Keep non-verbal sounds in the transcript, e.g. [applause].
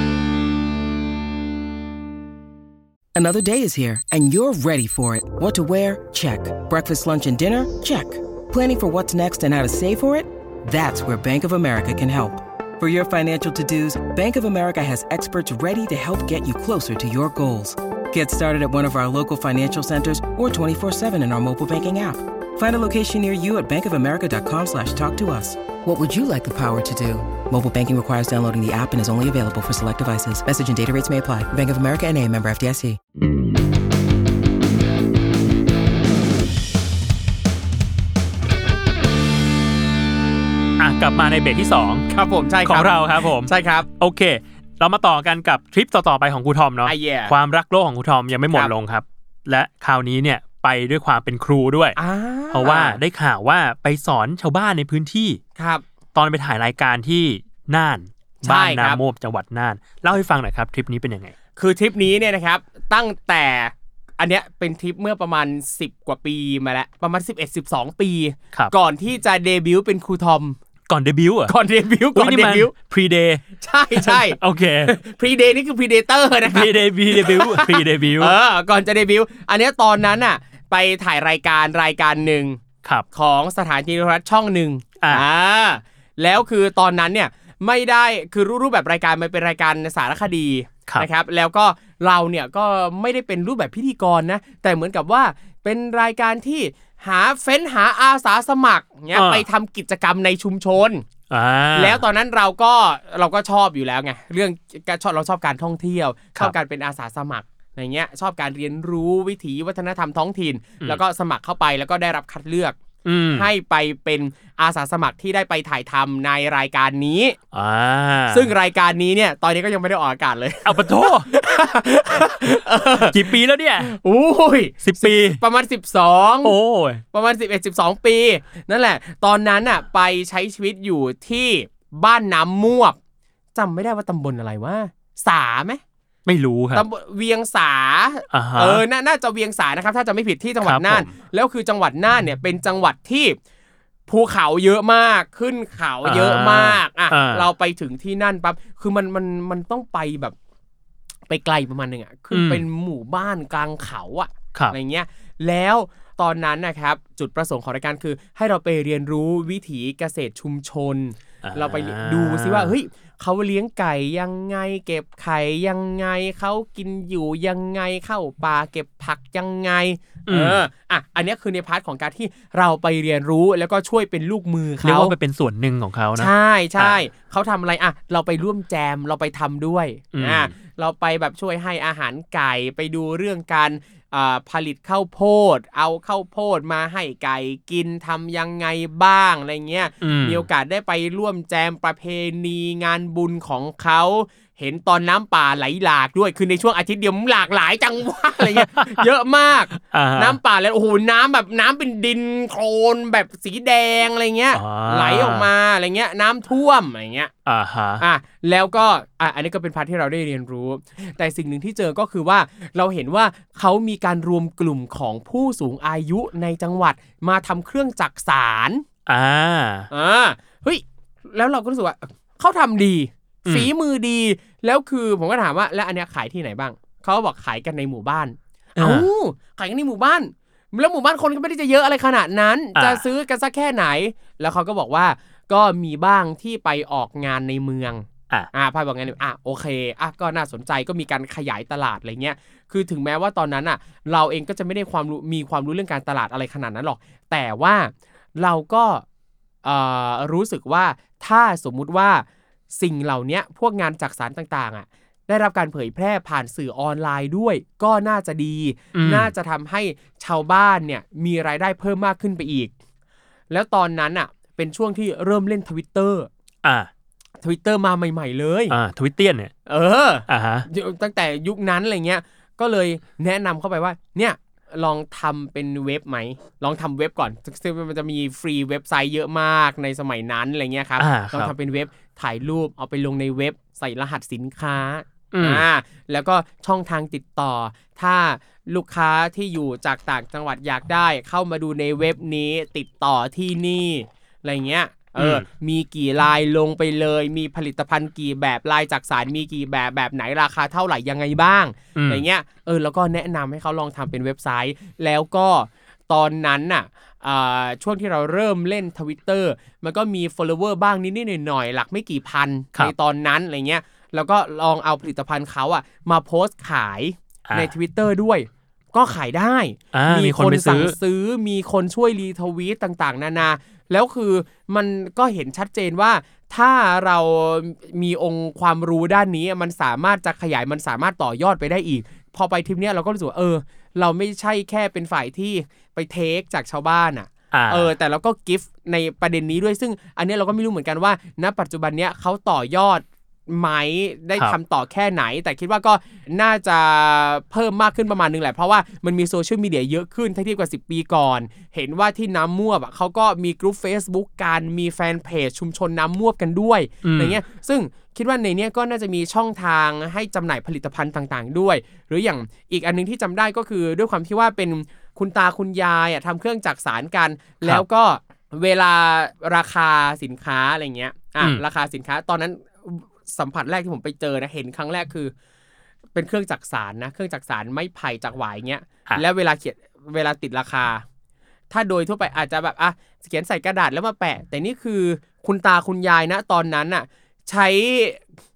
Another day is here, and you're ready for it. What to wear? Check. Breakfast, lunch, and dinner? Check. Planning for what's next and how to save for it? That's where Bank of America can help. For your financial to dos, Bank of America has experts ready to help get you closer to your goals. Get started at one of our local financial centers or 24-7 in our mobile banking app. Find a location near you at bankofamerica.com slash talk to us. What would you like the power to do? Mobile banking requires downloading the app and is only available for select devices. Message and data rates may apply. Bank of America and a member FDIC. อ่ะกลับมาในเบรกที่สอง ครับผมใช่ค ข บ องเราครับผม ใช่ครับ โอเค เรามาต่อกันกับทริปต่อๆไปของครูทอมเนาะ อ่ะ yeah ความรักโลกของครูทอมยังไม่หม ค ด รับ ลงครับ และคราวนี้เนี่ยไปด้วยความเป็นครูด้วย อ่า เพราะว่าได้ข่าวว่าไปสอนชาวบ้านในพื้นที่ ครับ ตอนไปถ่ายรายการที่น่าน ใช่ บ้าน ค นา รับ โมบจังหวัดน่านเล่าให้ฟังหน่อยครับทริปนี้เป็นยังไง คือทริปนี้เนี่ยนะครับตั้งแต่อันเนี้ยเป็นทริปเมื่อประมาณ 10 กว่าปีมาแล้ว ประมาณ 11 12 ปี ครับ ก่อนที่จะเดบิวต์เป็นครูทอม [laughs] ก่อนเดบิวต์เหรอ่ะ ก่อนเดบิวต์ก่อนเดบิวต์ พรีเดย์ ใช่ใช่ โอเค พรีเดย์นี่คือพรีเดเตอร์นะ พ ครับ รีเดบิวต์พรีเดบิว เออ ก่อนจะเดบิวต์อันเนี้ยตอนนั้นอ่ะไปถ่ายรายการรายการหนึ่ง ครับ ของสถานีโทรทัศน์ช่องหนึ่ง อ่า แล้วคือตอนนั้นเนี่ยไม่ได้คือรูรูปแบบรายการมันเป็นรายการสารคดี ครับ นะครับแล้วก็เราเนี่ยก็ไม่ได้เป็นรูปแบบพิธีกรนะแต่เหมือนกับว่าเป็นรายการที่หาเฟ้นหาอาสาสมัครเนี่ย อ่า ไปทำกิจกรรมในชุมชน อ่า แล้วตอนนั้นเราก็เราก็ชอบอยู่แล้วไงเรื่องการชอบเราชอบการท่องเที่ยว ค ช รับ อบการเป็นอาสาสมัครอะไรเงี้ยชอบการเรียนรู้วิถีวัฒนธรรมท้องถิ่น อืม แล้วก็สมัครเข้าไปแล้วก็ได้รับคัดเลือก อืม ให้ไปเป็นอาสาสมัครที่ได้ไปถ่ายทำในรายการนี้ อ่า ซึ่งรายการนี้เนี่ยตอนนี้ก็ยังไม่ได้ออกอากาศเลย เอา [laughs] ปะโทกี่ปีแล้วเนี่ย อุ้ย สิบปี ประมาณ โอ้ 12 ย ประมาณ 11 12 ปี นั่นแหละ ตอนนั้นอ่ะไปใช้ชีวิตอยู่ที่บ้านน้ำมวบจำไม่ได้ว่าตำบลอะไรว่า สาไหม ไม่รู้ครับ ตำบลเวียงสา อ่าฮะ เออนาน่าจะเวียงสานะครับ ถ้าจะไม่ผิดที่จังหวัด ครับ น่าน ผม แล้วคือจังหวัดน่านเนี่ยเป็นจังหวัดที่ภูเขาเยอะมากขึ้นเขาเยอะมากอ่ะ อ่า เราไปถึงที่นั่นปั๊บคือมันมันมันต้องไปแบบ ไปไกลประมาณหนึงอ่ะคืออ ม เป็นหมู่บ้านกลางเขาอ่ะ ครับ อะไรเงี้ย แล้วตอนนั้นนะครับจุดประสงค์ของรายการคือ ให้เราไปเรียนรู้วิถีเกษตรชุมชน อ่า เราไปดูซิว่าเฮ้ยเขาเลี้ยงไก่ยังไง เก็บไข่ยังไงเขากินอยู่ยังไงเข้าป่าเก็บผักยังไงเอออ่ะอันเนี้ยคือในพาร์ทของการที่เราไปเรียนรู้แล้วก็ช่วยเป็นลูกมือ เรียก เขา ว่าไปเป็นส่วนหนึ่งของเขานะ ใช่ใช่เขาทำอะไรอ่ะเราไปร่วมแจมเราไปทำด้วย อืม อ่ะเราไปแบบช่วยให้อาหารไก่ไปดูเรื่องการ อ่าผลิตข้าวโพด เอาข้าวโพดมาให้ไก่กินทำยังไงบ้างอะไรเงี้ย อืม มีโอกาสได้ไปร่วมแจมประเพณีงานบุญของเขา เห็นตอนน้ำป่าไหลหลากด้วย คือในช่วงอาทิตย์เดียวมันหลากหลายจังวะ อะไร [laughs] เงี้ย เยอะมาก อ่าฮะ น้ำป่าแล้วโอ้โหน้ำแบบน้ำเป็นดินโคลนแบบสีแดงอะไรเงี้ย อ่า ไหลออกมาอะไรเงี้ย น้ำท่วมอะไรเงี้ย อ่าฮะ อ่ะแล้วก็อ่ะอันนี้ก็เป็นพาร์ทที่เราได้เรียนรู้ แต่สิ่งหนึ่งที่เจอก็คือว่าเราเห็นว่าเขามีการรวมกลุ่มของผู้สูงอายุในจังหวัดมาทำเครื่องจักสาร อ่า อ่าเฮ้ยแล้วเราก็รู้สึกว่าเขาทำดี อืม ฝีมือดี แล้วคือผมก็ถามว่า แล้วอันเนี้ยขายที่ไหนบ้าง เขาบอกขายกันในหมู่บ้าน เอ้าขายกันในหมู่บ้าน แล้วหมู่บ้านคนก็ไม่ได้จะเยอะอะไรขนาดนั้น อ่า จะซื้อกันสักแค่ไหน แล้วเขาก็บอกว่าก็มีบ้างที่ไปออกงานในเมือง อ่ะ อ่าพายบอกไงเนี่ยอ่ะโอเคอ่ะก็น่าสนใจก็มีการขยายตลาดอะไรเงี้ยคือถึงแม้ว่าตอนนั้นอ่ะ เราเองก็จะไม่ได้ความรู้มีความรู้เรื่องการตลาดอะไรขนาดนั้นหรอก แต่ว่าเราก็เอ่อรู้สึกว่าถ้าสมมุติว่าสิ่งเหล่าเนี้ยพวกงานจักสารต่างๆอ่ะได้รับการเผยแพร่ผ่านสื่อออนไลน์ด้วย ก็น่าจะดี อืม น่าจะทำให้ชาวบ้านเนี่ยมีรายได้เพิ่มมากขึ้นไปอีก แล้วตอนนั้นอ่ะ เป็นช่วงที่เริ่มเล่นทวิตเตอร์ อ่า ทวิตเตอร์มาใหม่ ๆ เลย อ่าทวิตเตียนเนี่ย เออ อ่าฮะ ตั้งแต่ยุคนั้นอะไรเงี้ย ก็เลยแนะนำเข้าไปว่า เนี่ย ลองทำเป็นเว็บไหม ลองทำเว็บก่อนซึ่งมันจะมีฟรีเว็บไซต์เยอะมากในสมัยนั้นอะไรเงี้ยครับ อ่าค ล รับ องทำเป็นเว็บ ถ่ายรูปเอาไปลงในเว็บ ใส่รหัสสินค้า อืม อ่า แล้วก็ช่องทางติดต่อ ถ้าลูกค้าที่อยู่จากต่างจังหวัดอยากได้ เข้ามาดูในเว็บนี้ ติดต่อที่นี่ อะไรเงี้ย เอออ ม มีกี่ลายลงไปเลย มีผลิตภัณฑ์กี่แบบลายจากสารมีกี่แบบแบบไหนราคาเท่าไหร่ยังไงบ้าง อืม อะไรเงี้ย เออ แล้วก็แนะนำให้เขาลองทำเป็นเว็บไซต์ แล้วก็ตอนนั้นน่ะอ่าช่วงที่เราเริ่มเล่นทวิตเตอร์มันก็มี follower บ้างนิดๆหน่อยๆ หลักไม่กี่พัน ครับ ในตอนนั้นอะไรเงี้ย แล้วก็ลองเอาผลิตภัณฑ์เขาอ่ะมาโพสต์ขาย อ่า ใน Twitter ด้วย ก็ขายได้ อ่ามี มี คนไปซื้ สั่ง อ ซื้อ มีคนช่วยรีทวีตต่างๆ นานา แล้วคือมันก็เห็นชัดเจนว่า ถ้าเรามีองค์ความรู้ด้านนี้มันสามารถจะขยายมันสามารถต่อยอดไปได้อีก พอไปทริปเนี้ยเราก็รู้สึกว่าเออ เราไม่ใช่แค่เป็นฝ่ายที่ไปเทคจากชาวบ้านอ่ะ อ่า เออแต่เราก็กิฟต์ในประเด็นนี้ด้วยซึ่ง อันเนี้ยเราก็ไม่รู้เหมือนกันว่า ณ ปัจจุบันเนี้ยเขาต่อยอดไหมได้ ครั ทำ บ ต่อแค่ไหน แต่คิดว่าก็น่าจะเพิ่มมากขึ้นประมาณนึงแหละ เพราะว่ามันมีโซเชียลมีเดียเยอะขึ้นถ้าเทียบกับ 10 ปีก่อน เห็นว่าที่น้ำมั่วบอะเขาก็มีกลุ่ม Facebook การมีแฟนเพจชุมชนน้ำมั่วบกันด้วยอะไรเงี้ยซึ่งคิดว่าในเนี้ยก็น่าจะมีช่องทางให้จำหน่ายผลิตภัณฑ์ต่างๆ ด้วย หรืออย่างอีกอันนึงที่จำได้ก็คือด้วยความที่ว่าเป็น คุณตาคุณยายอ่ะทำเครื่องจักสารกัน แล้วก็เวลาราคาสินค้าอะไรเงี้ยอ่ะ อืม ราคาสินค้าตอนนั้นสัมผัสแรกที่ผมไปเจอนะเห็นครั้งแรกคือ เป็นเครื่องจักสารนะเครื่องจักสารไม้ไผ่จากหวายเงี้ยแล้วเวลาเขียนเวลาติดราคา ถ้าโดยทั่วไปอาจจะแบบอ่ะเขียนใส่กระดาษแล้วมาแปะ แต่นี่คือคุณตาคุณยายนะ ตอนนั้นน่ะ ใช้